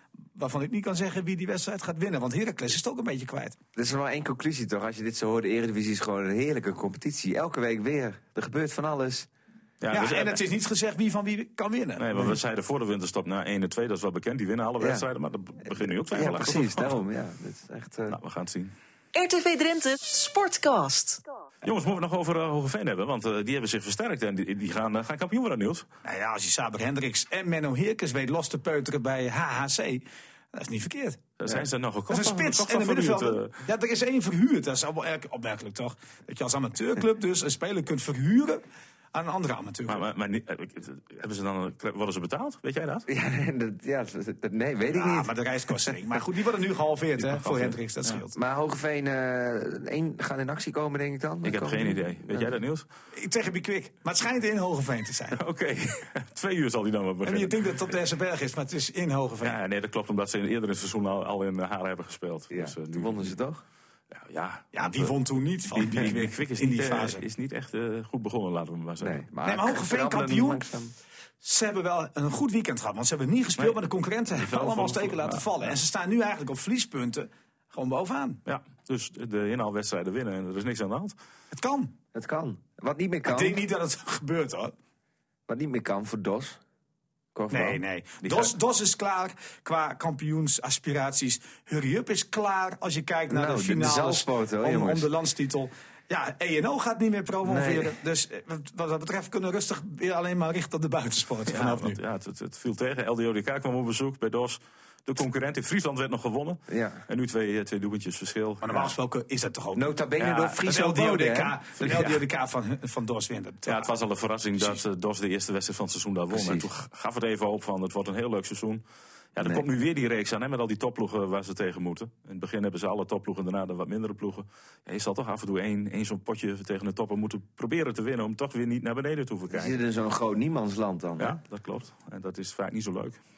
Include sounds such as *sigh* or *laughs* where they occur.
Waarvan ik niet kan zeggen wie die wedstrijd gaat winnen. Want Heracles is het ook een beetje kwijt. Er is maar één conclusie toch? Als je dit zo hoort, de Eredivisie is gewoon een heerlijke competitie. Elke week weer. Er gebeurt van alles. Ja, dus- en het is niet gezegd wie van wie kan winnen. Nee, want we zeiden voor de winterstop, nou 1 en 2, dat is wel bekend. Die winnen alle Ja. wedstrijden, maar dat beginnen nu ook Ja, twijfel achter. precies. Daarom, ja. Dat is echt, eh, Nou, we gaan het zien. RTV Drenthe Sportcast. Jongens, moeten we het nog over eh, Hogeveen hebben? Want eh, die hebben zich versterkt en die, die gaan, eh, gaan kampioen worden, Niels. Nou ja, als je Saber Hendricks en Menno Heerkens weet los te peuteren bij HHC, dat is niet verkeerd. Zijn ze nog Dat gekocht? is een spits en een middenvelder. eh. Ja, er is één verhuurd. Dat is allemaal erg opmerkelijk, toch? Dat je als amateurclub dus een speler kunt verhuren aan een andere amateurclub. Maar, maar, maar niet- eh, ik- eh, hebben ze dan, eh, worden ze betaald? Weet jij dat? *laughs* ja, nee, dat, ja, dat- dat- nee, weet ik Ah, niet. maar de reiskosten. niet. Maar goed, die worden nu gehalveerd hè, voor gehalveerd. Hendricks, dat scheelt. Maar Hogeveen eh, één gaat in actie komen, denk ik dan. Ik heb geen idee. Weet jij dat, *laughs* Niels? Ik Tegen Bikwik. Maar het schijnt in Hogeveen te zijn. Oké, *laughs* twee uur zal die dan wel En je beginnen. denkt dat het op deze berg is, maar het is in Hogeveen. Ja, nee, dat klopt, omdat ze in eerder in het seizoen al, al in haar hebben gespeeld. Ja, Dus, eh, nu- toen wonnen ze toch? Ja, ja, Ja, want, die eh, won toen niet van Die, die, die Bikwik Kwik is, in niet, Oh, die eh, fase. is niet echt eh, goed begonnen, laten we maar zeggen. Nee, maar Hogeveen krabbelen kampioen? langzaam. Ze hebben wel een goed weekend gehad, want ze hebben niet gespeeld, maar de concurrenten hebben wel allemaal van- steken laten ja. vallen. En ze staan nu eigenlijk op verliespunten gewoon bovenaan. Ja, dus de inhaalwedstrijden winnen en er is niks aan de hand. Het kan. Het kan. Wat niet meer Ik kan. denk niet dat het *laughs* gebeurt hoor. Wat niet meer kan voor Dos. Korfbal. Nee, nee. DOS, DOS is klaar qua kampioensaspiraties. Hurry Up is klaar als je kijkt naar Nou, de de- de finales zaalspoten, hoor, om, om jongens. de landstitel. Ja, ENO gaat niet meer promoveren. Nee. Dus eh, wat- wat dat betreft kunnen we rustig weer alleen maar richten op de buitensport vanaf nu. want, ja, het, het, het viel tegen. LDODK kwam op bezoek bij DOS. De concurrent in Friesland werd nog gewonnen. Ja. En nu twee, eh, twee doelpuntjes verschil. Maar normaal gesproken is dat toch ook... Nota bene Ja, door dat een Friso Bode, hè? LDODK, een LDODK van, van DOS wint. Dat ja, het was al een verrassing Precies. dat eh, DOS de eerste wedstrijd van het seizoen daar won. Precies. En toen gaf het even op van het wordt een heel leuk seizoen. Ja, er Nee. komt nu weer die reeks aan hè, met al die topploegen waar ze tegen moeten. In het begin hebben ze alle topploegen, daarna de wat mindere ploegen. Ja, je zal toch af en toe één, één zo'n potje tegen de toppen moeten proberen te winnen... om toch weer niet naar beneden te hoeven Ze kijken. zitten in zo'n groot niemandsland dan. hè? Ja, dat klopt. En dat is vaak niet zo leuk.